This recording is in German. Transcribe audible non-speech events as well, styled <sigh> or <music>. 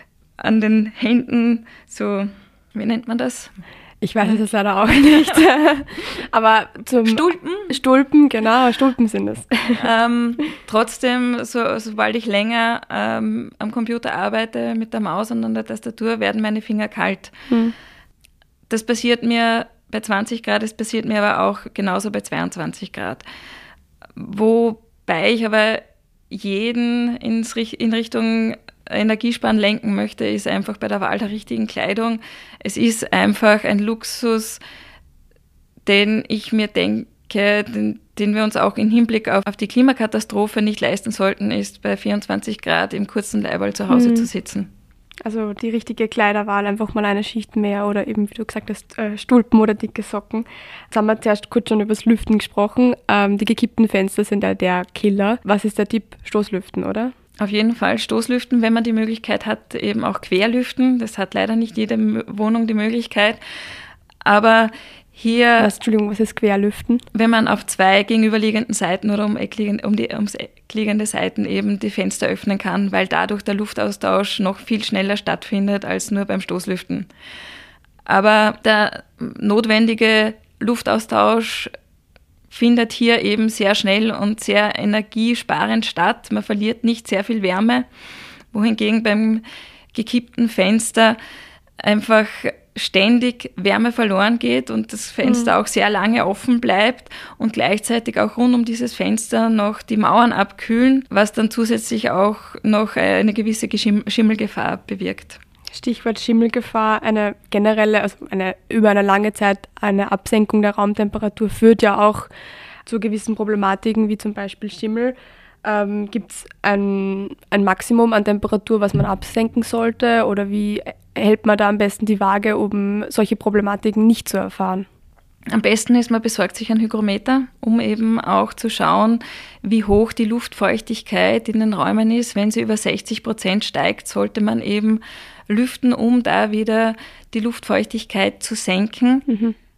an den Händen so, wie nennt man das? Ich weiß es leider auch nicht. <laughs> Aber zum Stulpen? Stulpen, genau, Stulpen sind es. <laughs> Ähm, trotzdem, so, sobald ich länger ähm, am Computer arbeite mit der Maus und an der Tastatur, werden meine Finger kalt. Hm. Das passiert mir bei 20 Grad, es passiert mir aber auch genauso bei 22 Grad. Wobei ich aber jeden ins, in Richtung Energiesparen lenken möchte, ist einfach bei der Wahl der richtigen Kleidung. Es ist einfach ein Luxus, den ich mir denke, den, den wir uns auch im Hinblick auf, auf, die Klimakatastrophe nicht leisten sollten, ist bei 24 Grad im kurzen Leiberl zu Hause mhm. zu sitzen. Also die richtige Kleiderwahl, einfach mal eine Schicht mehr oder eben, wie du gesagt hast, äh, Stulpen oder dicke Socken. Jetzt haben wir zuerst kurz schon über das Lüften gesprochen. Ähm, die gekippten Fenster sind ja der Killer. Was ist der Tipp? Stoßlüften, oder? Auf jeden Fall Stoßlüften, wenn man die Möglichkeit hat, eben auch Querlüften. Das hat leider nicht jede Wohnung die Möglichkeit. Aber hier. Was, Entschuldigung, was ist Querlüften? Wenn man auf zwei gegenüberliegenden Seiten oder um, um die ums eckliegende Seiten eben die Fenster öffnen kann, weil dadurch der Luftaustausch noch viel schneller stattfindet als nur beim Stoßlüften. Aber der notwendige Luftaustausch findet hier eben sehr schnell und sehr energiesparend statt. Man verliert nicht sehr viel Wärme, wohingegen beim gekippten Fenster einfach ständig Wärme verloren geht und das Fenster mhm. auch sehr lange offen bleibt und gleichzeitig auch rund um dieses Fenster noch die Mauern abkühlen, was dann zusätzlich auch noch eine gewisse Schimmelgefahr bewirkt. Stichwort Schimmelgefahr, eine generelle, also eine, über eine lange Zeit eine Absenkung der Raumtemperatur führt ja auch zu gewissen Problematiken, wie zum Beispiel Schimmel. Ähm, Gibt es ein, ein Maximum an Temperatur, was man absenken sollte? Oder wie hält man da am besten die Waage, um solche Problematiken nicht zu erfahren? Am besten ist, man besorgt sich ein Hygrometer, um eben auch zu schauen, wie hoch die Luftfeuchtigkeit in den Räumen ist. Wenn sie über 60 Prozent steigt, sollte man eben lüften, um da wieder die Luftfeuchtigkeit zu senken. Mhm.